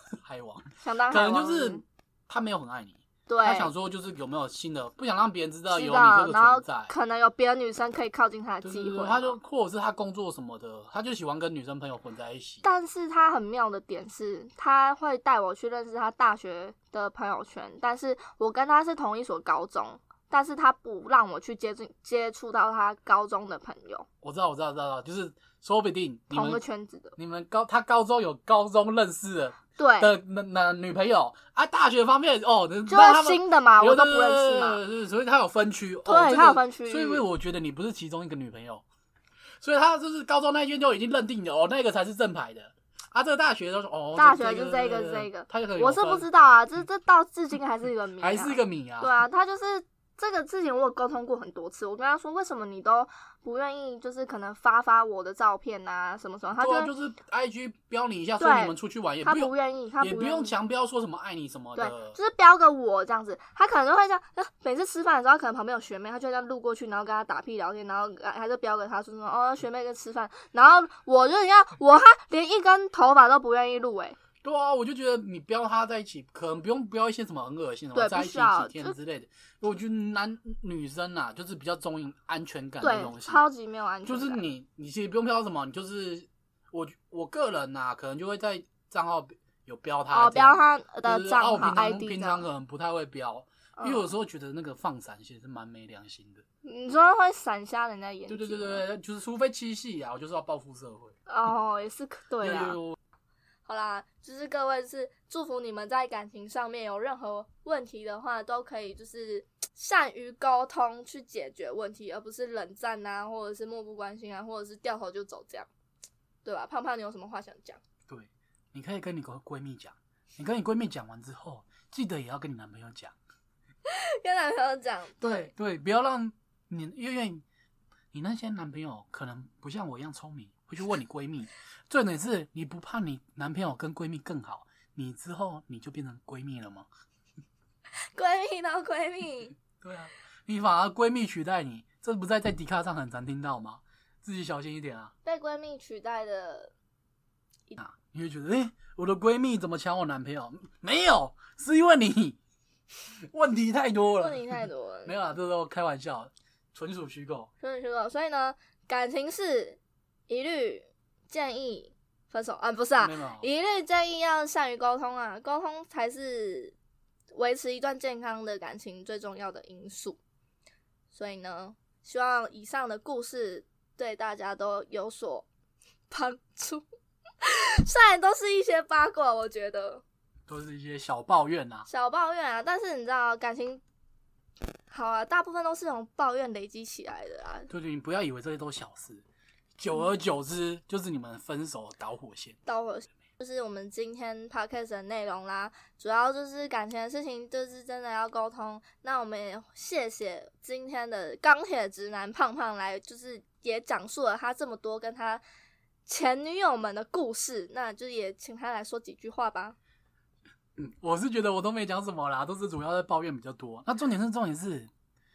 海王，想当可海能王就是他没有很爱你，对，他想说就是有没有新的，不想让别人知道有知你道，这个然后存在。可能有别的女生可以靠近他的对机对会对，嘛，他就或者是他工作什么的，他就喜欢跟女生朋友混在一起。但是他很妙的点是，他会带我去认识他大学的朋友圈，但是我跟他是同一所高中，但是他不让我去接近接触到他高中的朋友，我知道，我知道，知道，知道就是说不定你同个们圈子的，你们高他高中有高中认识的对，的男男女朋友啊，大学方面哦，就让他是们新的嘛，有啊我都的不认识嘛，所以他有分区，对哦、这个他有分区所以我觉得你不是其中一个女朋友，所以他就是高中那一圈就已经认定了哦，那个才是正牌的啊，这个大学都是哦，大学这就是这个这个他就可能有我是分不知道啊，这这到至今还是一个谜、啊，还是一个米啊，对啊，他就是这个事情，我有沟通过很多次。我跟他说，为什么你都不愿意，就是可能发发我的照片啊，什么什么，他对啊，就就是 I G 标你一下，对说你们出去玩也他用不愿意，他也不愿用意。强标说什么爱你什么对的，，就是标个我这样子，他可能就会这样， 呃每次吃饭的时候，他可能旁边有学妹，他就这样路过去，然后跟他打屁聊天，然后呃他就标给他说什么哦，学妹跟吃饭，然后我就你看我他连一根头发都不愿意欸录诶、对啊，我就觉得你标他在一起，可能不用标一些什么很恶心什对么在一不需起要几天就之类的。我觉得男女生呐、啊，就是比较重于安全感的对，东西，超级没有安全就是感你你其实不用标什么，你就是我我个人呐、啊，可能就会在账号有标他哦，啊这样标他就的是啊账号我平常 ID 平这常样可能不太会标，因为嗯有时候觉得那个放闪其实是蛮没良心的。你说会闪瞎人家眼睛对吗，对对对，对就是除非七夕啊，我就是要报复社会。哦，也是可对有啦有。有好啦，就是各位是祝福你们在感情上面有任何问题的话，都可以就是善于沟通去解决问题，而不是冷战啊，或者是漠不关心啊，或者是掉头就走这样，对吧？胖胖，你有什么话想讲？对，你可以跟你闺闺蜜讲，你跟你闺蜜讲完之后，记得也要跟你男朋友讲。跟男朋友讲，对对，不要让你，因为你那些男朋友可能不像我一样聪明，会去问你闺 蜜。重点是，你不怕你男朋友跟闺蜜更好，你之后你就变成闺蜜了吗？闺蜜到闺蜜，对啊，你反而闺蜜取代你，这不在在迪卡上很常听到吗？自己小心一点啊！被闺蜜取代的，啊，你会觉得，诶，我的闺蜜怎么抢我男朋友？没有，是因为你 问题太多了。问题太多了。没有啊，这都开玩笑，纯属虚构。所以说，所以呢，感情事一律建议分手啊，不是啊没，有没有，一律建议要善于沟通啊，沟通才是维持一段健康的感情最重要的因素。所以呢，希望以上的故事对大家都有所帮助。虽然都是一些八卦，我觉得都是一些小抱怨啊。小抱怨啊，但是你知道，感情好啊，大部分都是从抱怨累积起来的啊，对对，你不要以为这些都小事，久而久之就是你们分手的导火线。到我就是我们今天 podcast 的内容啦，主要就是感情的事情，就是真的要沟通。那我们也谢谢今天的钢铁直男胖胖来，就是也讲述了他这么多跟他前女友们的故事，那就也请他来说几句话吧。嗯，我是觉得我都没讲什么啦，都是主要在抱怨比较多。那重点是重点是，